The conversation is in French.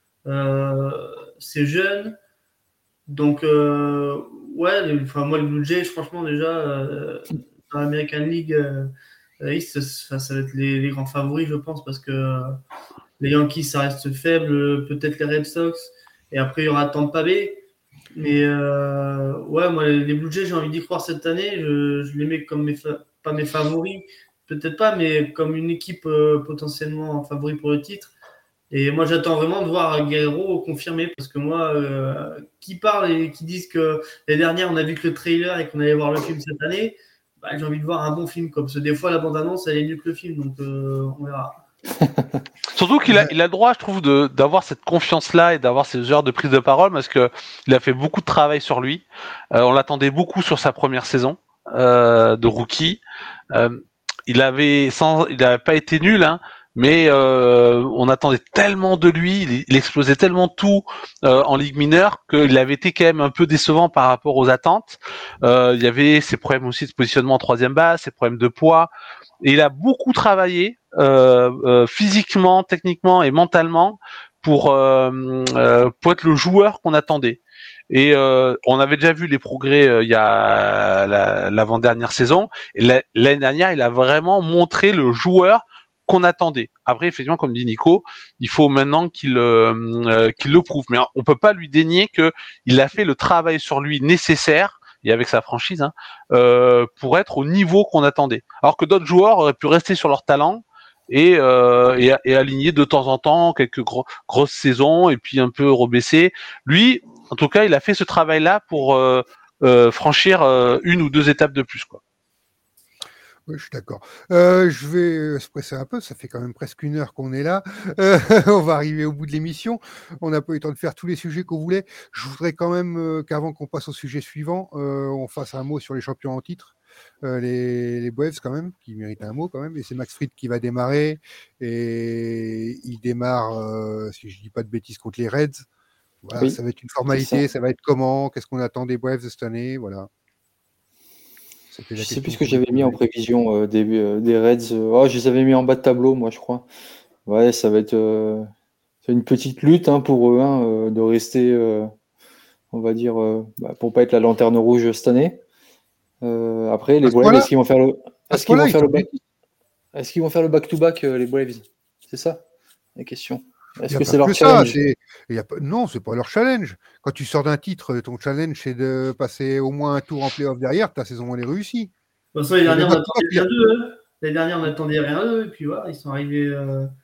Euh, c'est jeune. Donc, euh, ouais, enfin, moi, le Blue Jays, franchement, déjà, euh, dans l'American League East, ça, va être les, les, grands favoris, je pense, parce que les Yankees, ça reste faible, peut-être les Red Sox, et après, il y aura Tampa Bay. Mais ouais, moi, les Blue Jays, j'ai envie d'y croire cette année. Je, les mets comme mes pas mes favoris, peut-être pas, mais comme une équipe potentiellement favori pour le titre. Et moi, j'attends vraiment de voir Guerrero confirmer parce que moi, euh, qui parle et qui disent que les dernières, on a vu que le trailer et qu'on allait voir le film cette année, bah, j'ai envie de voir un bon film. Comme parce que des fois, la bande-annonce, elle est mieux que le film. Donc, euh, on verra. Surtout qu'il a, le droit, je trouve, d'avoir cette confiance-là et d'avoir ces heures de prise de parole parce qu'il a fait beaucoup de travail sur lui. Euh, on l'attendait beaucoup sur sa première saison de rookie. Il n'avait pas été nul, hein, mais euh, on attendait tellement de lui, il, explosait tellement tout euh, en ligue mineure qu'il avait été quand même un peu décevant par rapport aux attentes. Euh, il y avait ses problèmes aussi de positionnement en troisième base, ses problèmes de poids, et il a beaucoup travaillé physiquement, techniquement et mentalement pour pour être le joueur qu'on attendait. Et euh, on avait déjà vu les progrès euh, il y a l'avant-dernière saison. L'année dernière, il a vraiment montré le joueur qu'on attendait. Après, effectivement, comme dit Nico, il faut maintenant qu'il euh, qu'il le prouve. Mais on peut pas lui dénier que il a fait le travail sur lui nécessaire et avec sa franchise hein, euh, pour être au niveau qu'on attendait. Alors que d'autres joueurs auraient pu rester sur leur talent et, euh, et, aligner de temps en temps quelques grosses saisons et puis un peu rebaisser. Lui, en tout cas, il a fait ce travail-là pour euh, euh, franchir euh, une ou deux étapes de plus. Quoi. Oui, je suis d'accord. je vais se presser un peu, ça fait quand même presque une heure qu'on est là. on va arriver au bout de l'émission. On n'a pas eu le temps de faire tous les sujets qu'on voulait. Je voudrais quand même qu'avant qu'on passe au sujet suivant, on fasse un mot sur les champions en titre. les, les quand même, qui méritent un mot quand même. Et c'est Max Fried qui va démarrer. Et il démarre, si je dis pas de bêtises, contre les Reds. Ça va être une formalité, ça. va être comment, qu'est-ce qu'on attend des Braves cette année, voilà. Je sais plus ce que j'avais mis en prévision euh, des, euh, des, Reds. Euh, oh, je les avais mis en bas de tableau, moi, je crois. Ouais, ça va être une petite lutte hein, pour eux hein, de rester on va dire, bah, pour pas être la lanterne rouge cette année. après, les Braves, est-ce qu'ils vont faire le, est-ce qu'ils vont, faire le back... est qu'ils vont faire le back-to-back, les Braves? C'est ça la question. Est-ce que c'est leur challenge? y a pas... Non, c'est pas leur challenge. Quand tu sors d'un titre, ton challenge, c'est de passer au moins un tour en playoff derrière, ta saison, elle est réussie. De toute façon, l'année dernière, on attendait rien d'eux. Hein. L'année dernière, on attendait rien d'eux. Et puis voilà, ils sont arrivés. Euh...